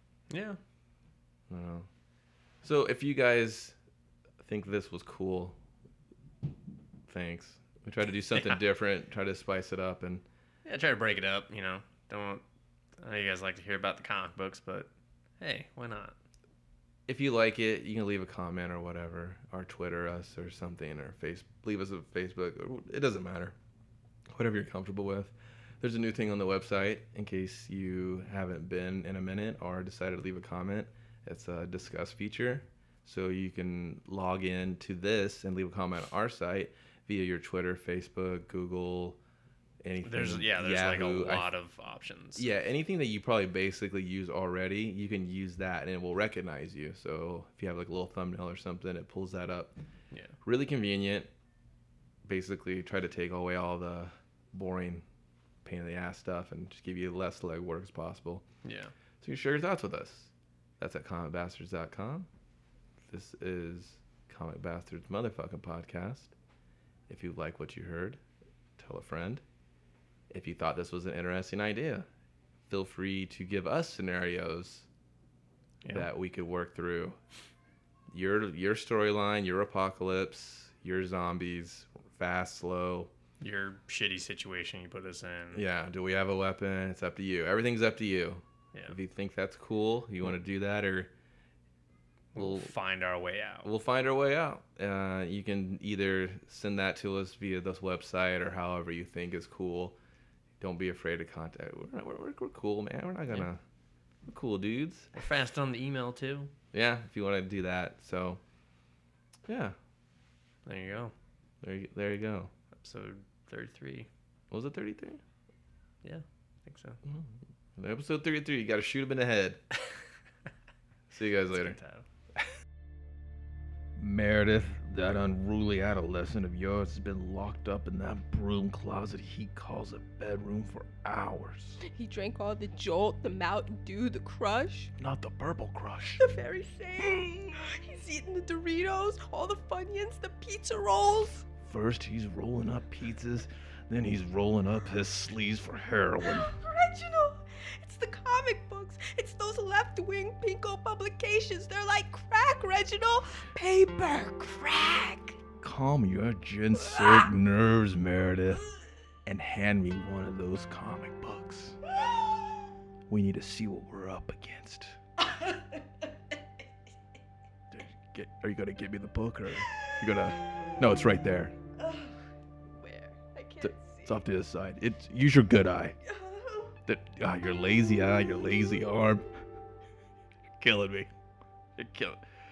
Yeah. I don't know. So if you guys think this was cool, thanks. We tried to do something Yeah. different, try to spice it up, and Yeah, try to break it up. You know, don't. I know you guys like to hear about the comic books, but hey, why not? If you like it, you can leave a comment or whatever, or Twitter us or something, or face leave us a Facebook. Or, it doesn't matter. Whatever you're comfortable with. There's a new thing on the website in case you haven't been in a minute or decided to leave a comment. It's a discuss feature. So you can log in to this and leave a comment on our site via your Twitter, Facebook, Google, anything. There's yeah, there's Yahoo. like I a lot of options. yeah, anything that you probably basically use already, you can use that and it will recognize you. So if you have like a little thumbnail or something, it pulls that up. Yeah. Really convenient. Basically, try to take away all the boring, pain in the ass stuff and just give you less legwork as possible. Yeah. So you share your thoughts with us. That's at comicbastards.com. This is Comic Bastards Motherfucking Podcast. If you like what you heard, tell a friend. If you thought this was an interesting idea, feel free to give us scenarios Yeah. that we could work through. Your your storyline, your apocalypse, your zombies, fast, slow. Your shitty situation you put us in. Mm-hmm. Yeah, do we have a weapon? It's up to you. Everything's up to you. Yeah. If you think that's cool, you want to do that, or We'll we'll find our way out. we'll find our way out. Uh, you can either send that to us via this website or however you think is cool. Don't be afraid to contact. We're not, we're, we're, we're cool, man. We're not gonna. We're cool dudes. We're fast on the email too. Yeah, if you want to do that. So, yeah, There you go. there you, there you go. Episode 33. What was it 33? Yeah, I think so. Episode 33. You got to shoot him in the head. See you guys That's a later. good title. Meredith, that unruly adolescent of yours has been locked up in that broom closet he calls a bedroom for hours. He drank all the Jolt, the Mountain Dew, the Crush, Not the purple crush. the very same. He's eaten the Doritos, all the Funyuns, the pizza rolls. First, he's rolling up pizzas, then he's rolling up his sleeves for heroin. Reginald, it's the comic books. It's those left-wing pinko publications. They're like crack, Reginald. Paper crack. Calm your ginsert nerves, Meredith, and hand me one of those comic books. We need to see what we're up against. Get, are you gonna give me the book, or you gonna? No, it's right there. Where? I can't Th- see. It's off to the side. It's use your good eye. That ah, your lazy eye, your lazy arm. You're killing me. You're killing.